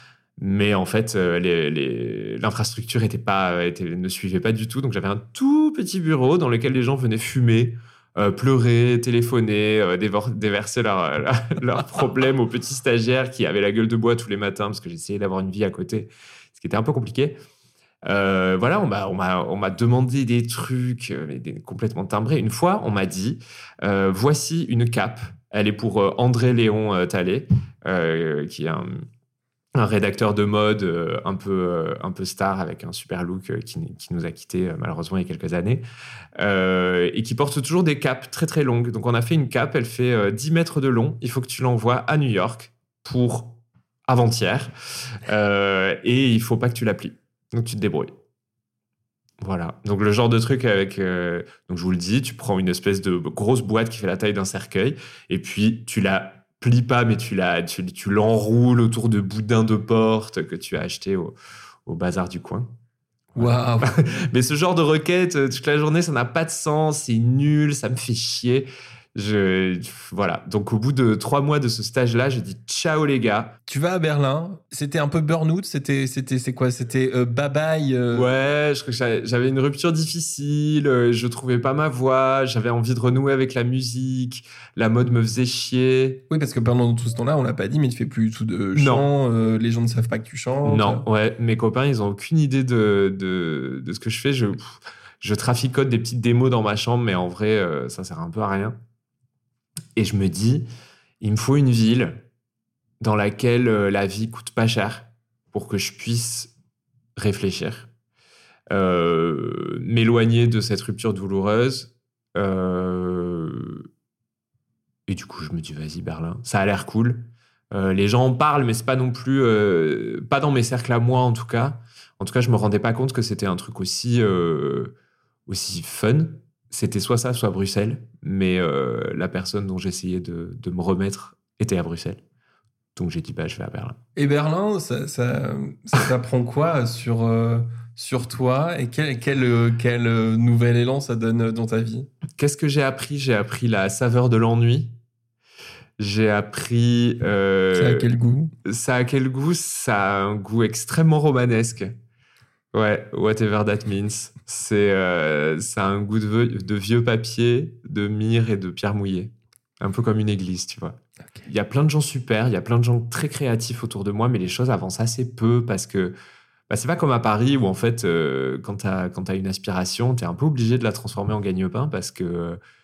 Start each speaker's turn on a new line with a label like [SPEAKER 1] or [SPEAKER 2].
[SPEAKER 1] mais en fait euh, l'infrastructure était pas, ne suivait pas du tout. Donc j'avais un tout petit bureau dans lequel les gens venaient fumer. euh, pleurer, téléphoner, déverser leurs problèmes aux petits stagiaires qui avaient la gueule de bois tous les matins parce que j'essayais d'avoir une vie à côté, ce qui était un peu compliqué. Euh, voilà, on m'a, demandé des trucs euh, complètement timbrés. Une fois, on m'a dit euh, voici une cape. Elle est pour André Léon euh, qui est un, rédacteur de mode un, peu, un peu star avec un super look qui, nous a quittés malheureusement il y a quelques années et qui porte toujours des capes très très longues. Donc on a fait une cape, elle fait euh, 10 mètres de long. Il faut que tu l'envoies à New York pour avant-hier et il faut pas que tu la plies. Donc tu te débrouilles. Voilà. Donc le genre de truc avec. euh, donc je vous le dis, tu prends une espèce de grosse boîte qui fait la taille d'un cercueil et puis tu la plies pas, mais tu la, tu, tu l'enroules autour de boudins de porte que tu as acheté au, au bazar du coin.
[SPEAKER 2] Waouh
[SPEAKER 1] Mais ce genre de requête euh, toute la journée, ça n'a pas de sens, c'est nul, ça me fait chier. Je, voilà. Donc au bout de trois mois de ce stage-là, je dis ciao les gars.
[SPEAKER 2] Tu vas à Berlin, c'était un peu burn-out, c'était, c'était, c'est quoi? C'était euh, bye-bye euh,
[SPEAKER 1] Ouais, j'avais- une rupture difficile, euh, je trouvais pas ma voix, j'avais envie de renouer avec la musique, la mode me faisait chier.
[SPEAKER 2] Oui, parce que pendant tout ce temps-là, on l'a pas dit, mais tu fais plus du tout de
[SPEAKER 1] Non.
[SPEAKER 2] chant, euh, les gens ne savent pas que tu chantes.
[SPEAKER 1] Non, ouais, mes copains, ils ont aucune idée de, de, de ce que je fais. Je, je traficote des petites démos dans ma chambre, mais en vrai, euh, ça sert un peu à rien. Et je me dis, il me faut une ville dans laquelle euh, la vie coûte pas cher pour que je puisse réfléchir, euh, m'éloigner de cette rupture douloureuse. euh, et du coup, je me dis, vas-y, Berlin, ça a l'air cool. Les gens en parlent, mais c'est pas non plus, pas dans mes cercles à moi en tout cas. En tout cas, je me rendais pas compte que c'était un truc aussi, aussi fun. C'était soit ça, soit Bruxelles. Mais euh, la personne dont j'essayais de, de me remettre était à Bruxelles. Donc j'ai dit, bah, je vais à Berlin.
[SPEAKER 2] Et Berlin, ça, ça, ça t'apprend quoi sur, euh, sur toi et quel, quel, euh, quel euh, nouvel élan ça donne euh, dans ta vie?
[SPEAKER 1] Qu'est-ce que j'ai appris? J'ai appris la saveur de l'ennui. J'ai appris. euh,
[SPEAKER 2] Ça a quel goût?
[SPEAKER 1] ça a quel goût? Ça a un goût extrêmement romanesque. Ouais, whatever that means. C'est, euh, ça a un goût de, vieux- de vieux papier, de myrrhe et de pierre mouillée. Un peu comme une église, tu vois. Il y a plein de gens super, il y a plein de gens très créatifs autour de moi, mais les choses avancent assez peu parce que bah, c'est pas comme à Paris où en fait, euh, quand tu as, une aspiration, tu es un peu obligé de la transformer en gagne-pain parce que,